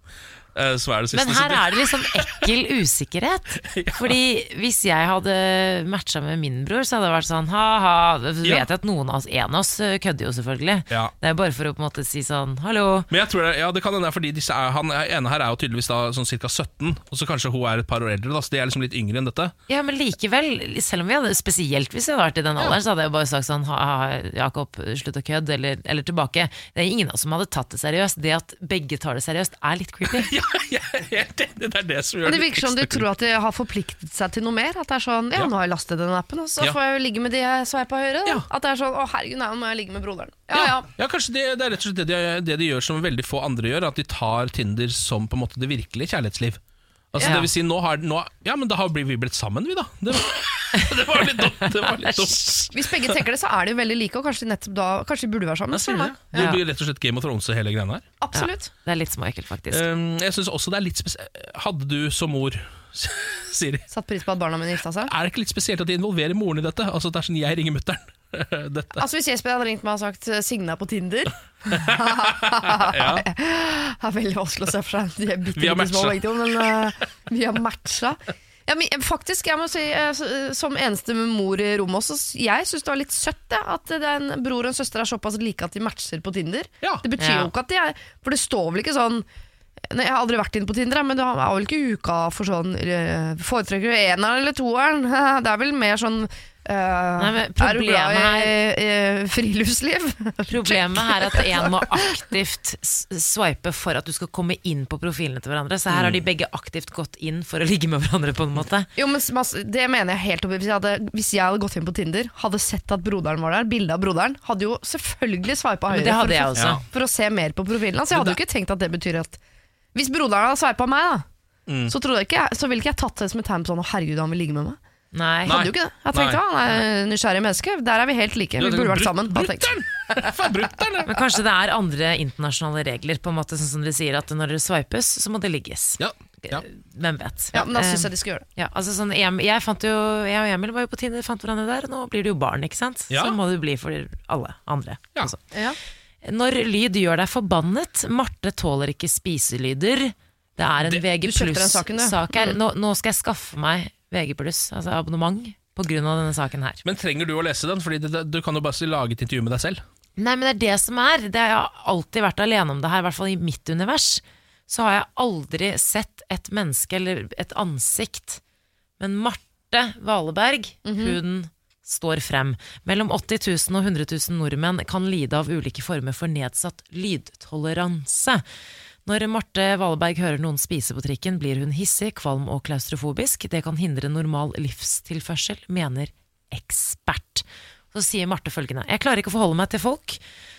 Eh, Så er det siste. Men her er det liksom ekkel usikkerhet. Fordi hvis jeg hadde matcha med min bror, så hadde det vært sånn ha-ha. Vet Ja. jeg at noen av oss, en av oss eh, kødder jo selvfølgelig. Ja. Det er bare for å på en måte si sånn hallo. Men jeg tror det, ja, det kan hende det er fordi disse er, han er- ene her er jo tydeligvis da sånn ca. 17, og så kanskje hun er et par år eldre. Da, så de er liksom litt yngre enn dette. Ja, men likevel, selv om vi hadde, spesielt hvis jeg hadde vært i den alderen, så hadde jeg bare sagt sånn ha, ha, Jakob, slutt å kødde, eller, eller tilbake. Det er ingen av oss som hadde tatt det seriøst. Det at begge tar det seriøst, er litt creepy. Ja, jeg er helt enig, det er det som gjør Men det virker som de ekstra tror at de har forpliktet seg til noe mer. At det er sånn, ja, Ja. nå har jeg lastet den appen, og så Ja. får jeg jo ligge med de jeg sveipa høyre. Da. Ja. At det er sånn, å herregud, nei, nå må jeg ligge med broderen. Ja, ja. Ja, ja kanskje det, det er rett og slett det de, det de gjør som veldig få andre gjør, at de tar Tinder som på en måte det virkelige kjærlighetsliv. Altså, Ja. Det vil si, nå har, nå, ja, men da har vi vi blitt sammen, vi, da. Det var, det var litt dumt. Det var litt dumt. Hvis begge tenker det, så er de jo veldig like, og kanskje de, nettopp da, kanskje de burde være sammen. spør du meg. Det blir rett og slett Game of Thrones og hele greiene her. Absolutt. Det er litt småekkelt, faktisk. Um, jeg synes også det er litt spes Hadde du som mor, Siri Satt pris på at barna mine gifta seg. Er det ikke litt spesielt at de involverer moren i dette? Altså, det er sånn jeg ringer mutter'n. Dette. Altså Hvis Jesper hadde ringt meg og sagt eh, 'Signe er på Tinder' Ja. Det er veldig vanskelig å se for seg. De er bitte, Vi har bitte små matcha. begge to, men eh, vi har matcha. Ja, men, eh, faktisk, jeg må si, eh, s- eh, som eneste med mor i rommet også, s- jeg syns det var litt søtt det, at eh, det er en bror og en søster er såpass like at de matcher på Tinder. Ja. Det betyr Ja. jo ikke at de er For det står vel ikke sånn Nei, Jeg har aldri vært inne på Tinder, men det er vel ikke uka for sånn eh, Foretrekker du eneren eller toeren? Det er vel mer sånn eh, men Er du glad i eh, friluftsliv? Problemet er at en må aktivt s- swipe for at du skal komme inn på profilene til hverandre. Så her har de begge aktivt gått inn for å ligge med hverandre, på en måte. Jo, men Mads, det mener jeg helt oppriktig. Hvis, jeg hadde- hvis jeg hadde gått inn på Tinder, hadde sett at broderen var der, bilde av broderen, hadde jo selvfølgelig sveipa Men høyre det hadde for, jeg å, også. for å se mer på profilen hans. Jeg hadde jo ikke tenkt at det betyr at Hvis broderen hadde sveipa meg, da, så, trodde jeg ikke, jeg- så ville ikke jeg tatt det som et tegn på sånn 'Å, herregud, han vil ligge med meg'. Nei. Hadde jo ikke det. Jeg tenkte Nei. han er nysgjerrig menneske. Der er vi helt like. Vi burde vært sammen. hadde jeg tenkt. Brutter'n! Faen, brutter'n! ja. Men kanskje det er andre internasjonale regler, på en måte, sånn som dere sier, at når det swipes, så må det ligges. Ja. Ja. Hvem vet. Ja, men da syns Eh, jeg de skal gjøre det. Ja, altså sånn, jeg, jeg, fant jo, jeg og Emil var jo på Tinder, fant hverandre der, og nå blir det jo barn, ikke sant? Ja. Så må det bli for alle andre. Ja. også. Når lyd gjør deg forbannet, Marte tåler ikke spiselyder. Det er en VG du kjøpte den saken, du. Mm. sak her. Nå, nå skal jeg skaffe meg VG altså abonnement, på grunn av denne saken her. Men trenger du å lese den? Fordi det, det, du kan jo bare lage et intervju med deg selv. Nei, men det er det som er. Det har jeg alltid vært alene om det her, i hvert fall i mitt univers. Så har jeg aldri sett et menneske eller et ansikt. Men Marte Valeberg, Mhm. hun står frem. Mellom 80 000 og 100 000 nordmenn kan lide av ulike former for nedsatt lydtoleranse. Når Marte Valeberg hører noen spise på trikken, blir hun hissig, kvalm og klaustrofobisk. Det kan hindre normal livstilførsel, mener ekspert. Så sier Marte følgende Jeg klarer ikke å forholde meg til folk.